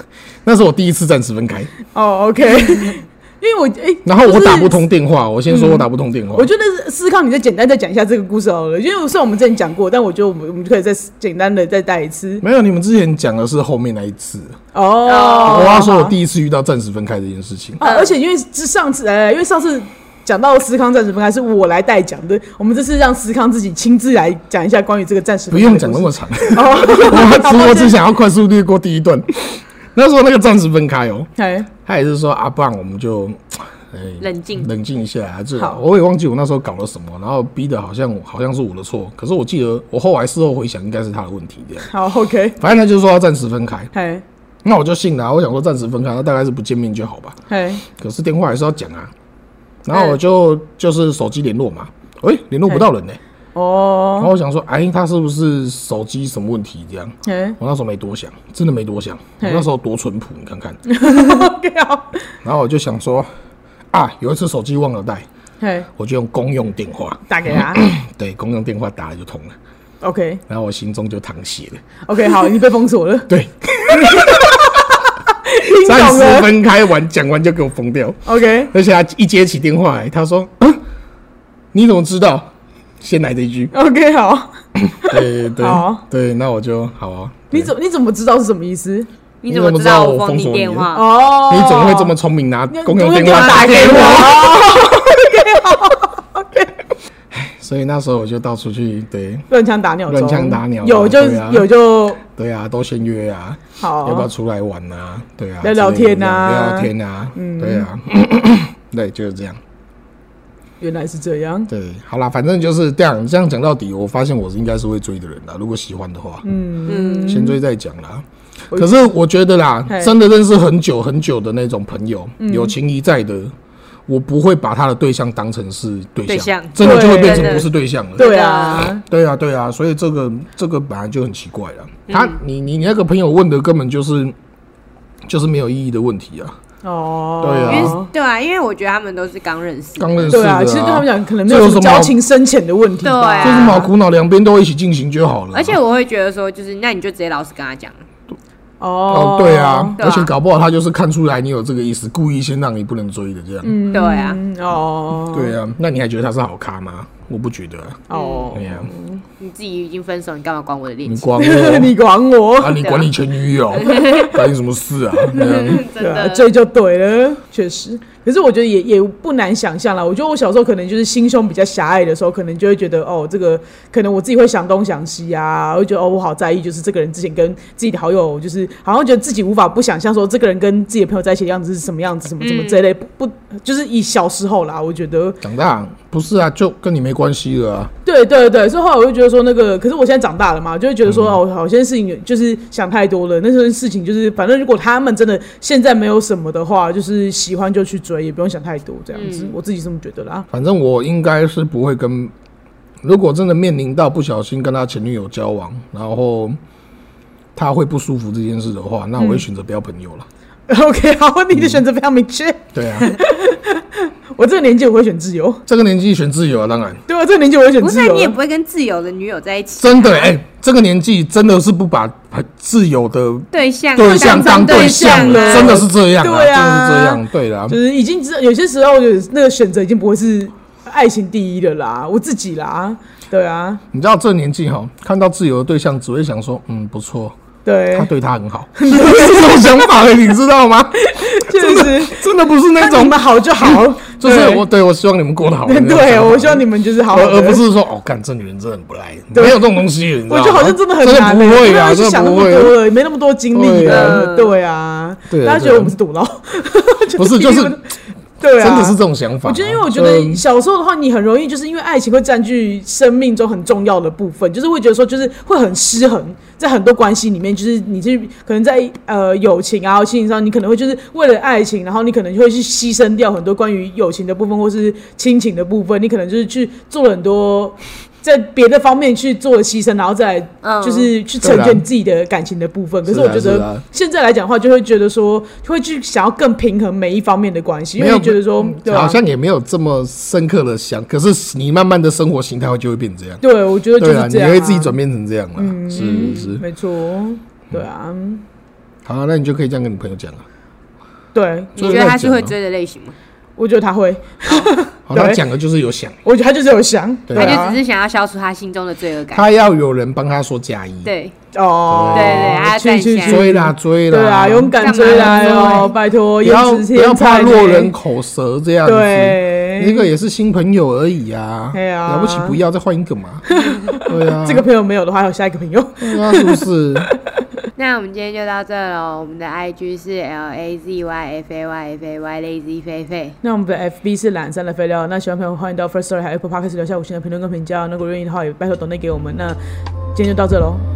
那是我第一次暂时分开，哦，OK。因为我哎，然后我就是打不通电话，我先说我打不通电话，我觉得是思考，你再简单再讲一下这个故事好了，因为虽然我们之前讲过，但我觉得我们我们就可以再简单的再带一次。没有，你们之前讲的是后面那一次。哦，我要说，我弟。第一次遇到暂时分开这件事情。啊，而且因为是上次，呃，因为上次讲到思康暂时分开是我来代讲的，我们这次让思康自己亲自来讲一下关于这个暂时不分开的用故事讲那么长，哦，我只我只想要快速略过第一段。那时候那个暂时分开哦，哎，他也是说啊，不然我们就，哎冷静冷静一下啊。最好好我也忘记我那时候搞了什么，然后逼得好像好像是我的错，可是我记得我后来事后回想，应该是他的问题这样。好，OK，反正他就说要暂时分开，哎，那我就信了啊、我想说暂时分开，那大概是不见面就好吧。哎，可是电话还是要讲啊，然后我就、就是手机联络嘛，喂、联络不到人呢、然哦，后我想说，哎，他是不是手机什么问题这样？哎我那时候没多想，真的没多想。我嘿那时候多淳朴，你看看。 ，OK，好，然后我就想说，啊，有一次手机忘了带，哎，我就用公用电话，打给 他对，公用电话打了就通了。 ，OK，OK，然后我心中就淌血了。好，你被封锁了，对，听暂懂时了分开完，讲完就给我封掉。 ，OK，，而且他一接起电话来，他说：“啊，你怎么知道？”先来这一句 OK，好，对对好啊对，那我就好啊。你对怎你怎么知道是什么意思？你怎么知道我封你电你怎么知道我话？封锁哦，你怎么会这么聪明，拿你？公你用会电给我话打给我，所以那时候我就到处去，对乱枪打鸟中，乱枪打鸟啊有就对啊有就对啊，都先约啊，好，要不要出来玩啊？对啊，哦聊聊之类的天啊嗯聊聊天啊，对啊， 对，就是这样。原来是这样。对，好啦，反正就是这样，这样讲到底，我发现我是应该是会追的人啦。如果喜欢的话，嗯，先追再讲啦。我可是我觉得啦嘿，嗯真的认识很久很久的那种朋友，有情谊在的，我不会把他的对象当成是对对象，象真的就会对变成真的不是对象了。对啊，对啊，对啊，所以这个这个本来就很奇怪了。啊嗯他，你你你那个朋友问的根本就是就是没有意义的问题啊，哦，对啊因为对啊，因为我觉得他们都是刚认识，刚认识对的、啊，其实对他们讲，可能没有什么交情深浅的问题吧。对啊这有什么好苦恼？两边都一起进行就好了。而且我会觉得说，就是那你就直接老实跟他讲，哦哦，，对啊，对啊而且搞不好他就是看出来你有这个意思，故意先让你不能追的这样。嗯，对啊哦，对啊，那你还觉得他是好咖吗？我不觉得、啊。哦对，呀、你自己已经分手，你干嘛管我的恋你情？管我 你管啊？ 我，你管你前 女友，关你什么事啊？ 对啊嗯真对啊，的，这就对了，确实。可是我觉得也也不难想象啦。我觉得我小时候可能就是心胸比较狭隘的时候，可能就会觉得哦，这个可能我自己会想东想西啊，会觉得哦，我好在意，就是这个人之前跟自己的好友，就是好像觉得自己无法不想象说这个人跟自己的朋友在一起的样子是什么样子，什么嗯什么这一类，不不就是以小时候啦，我觉得。长大不是啊，就跟你没关系了啊。对对对，所以后来我就觉得说，那个，可是我现在长大了嘛，就会觉得说，哦，好些事情就是想太多了。那些事情就是，反正如果他们真的现在没有什么的话，就是喜欢就去追，也不用想太多这样子。我自己这么觉得啦。 反正我应该是不会跟，如果真的面临到不小心跟他前女友交往，然后他会不舒服这件事的话，嗯那我会选择不要朋友了。 OK，好，你的选择非常明确。对啊，我这个年纪我会选自由， 这个年纪选自由啊，当然对啊，这个年纪我会选不自是由你也啊不。会跟自由的女友在一起，真的哎、这个年纪真的是不把自由的对象对象当当对象象了，了真的是这样啊，对真啊的是这样，对啦就。是已经知道有些时候有那个选择已经不会是爱情第一的啦，我自己啦，对啊，你知道这年纪哈，看到自由的对象只会想说，嗯，不错，对他，啊对他很 好，是这种想法欸的，你知道吗？就是真的不是那那你种，们好 就好， 就是对我，对我希望你们过得好。那种想 对法我希望你们就是好好而的，而不是说哦，干这女人真的很不赖，对没有这种东西，你知道我吗觉得好像真的很真的难、不欸，会啊，大家去真的想那不么会多啊，了，也没那么多精力了，对啊，对啊大家觉得我们是 赌佬，不是就是真对啊，的是这种想法啊。我觉得，因为我觉得小时候的话，你很容易就是因为爱情会占据生命中很重要的部分，就是会觉得说，就是会很失衡，在很多关系里面，就是你去可能在呃友情啊、亲情上，你可能会就是为了爱情，然后你可能就会去牺牲掉很多关于友情的部分或是亲情的部分，你可能就是去做了很多。在别的方面去做了牺牲，然后再来嗯就是去对成啊全自己的感情的部分。可是我觉是啊是得啊现在来讲的话，就会觉得说，就会去想要更平衡每一方面的关系，因没为有觉得说，对啊好像也没有这么深刻的想，可是你慢慢的生活形态就会变这样。对，我觉得就对啊，是你这样、嗯会自己转变成这样了。是是，没错，对啊，好啊，那你就可以这样跟你朋友讲啊了。对，你觉得他是会追的类型吗？我觉得他会，好，他对讲的就是有想，我觉得他就是有想，对啊他就只是想要消除他心中的罪恶感。他要有人帮他说加一，对，哦，啊对对他去站去起来去，追啦追啦，对啊，勇敢追来哦，拜托，不颜要值不天要怕才落呢人，口舌这样子。对，那个也是新朋友而已啊，对啊了不起不要再换一 个嘛，对啊，这个朋友没有的话，还有下一个朋友， 对啊是不是？那我们今天就到这喽。我们的 IG 是 L A Z Y F A Y F A Y Lazy 菲菲。那我们的 FB 是懒散的废料，那喜欢朋友欢迎到 First Story 还有 Apple Podcast 留下五星的评论跟评价，如果愿意的话也拜托抖内给我们，那今天就到这喽，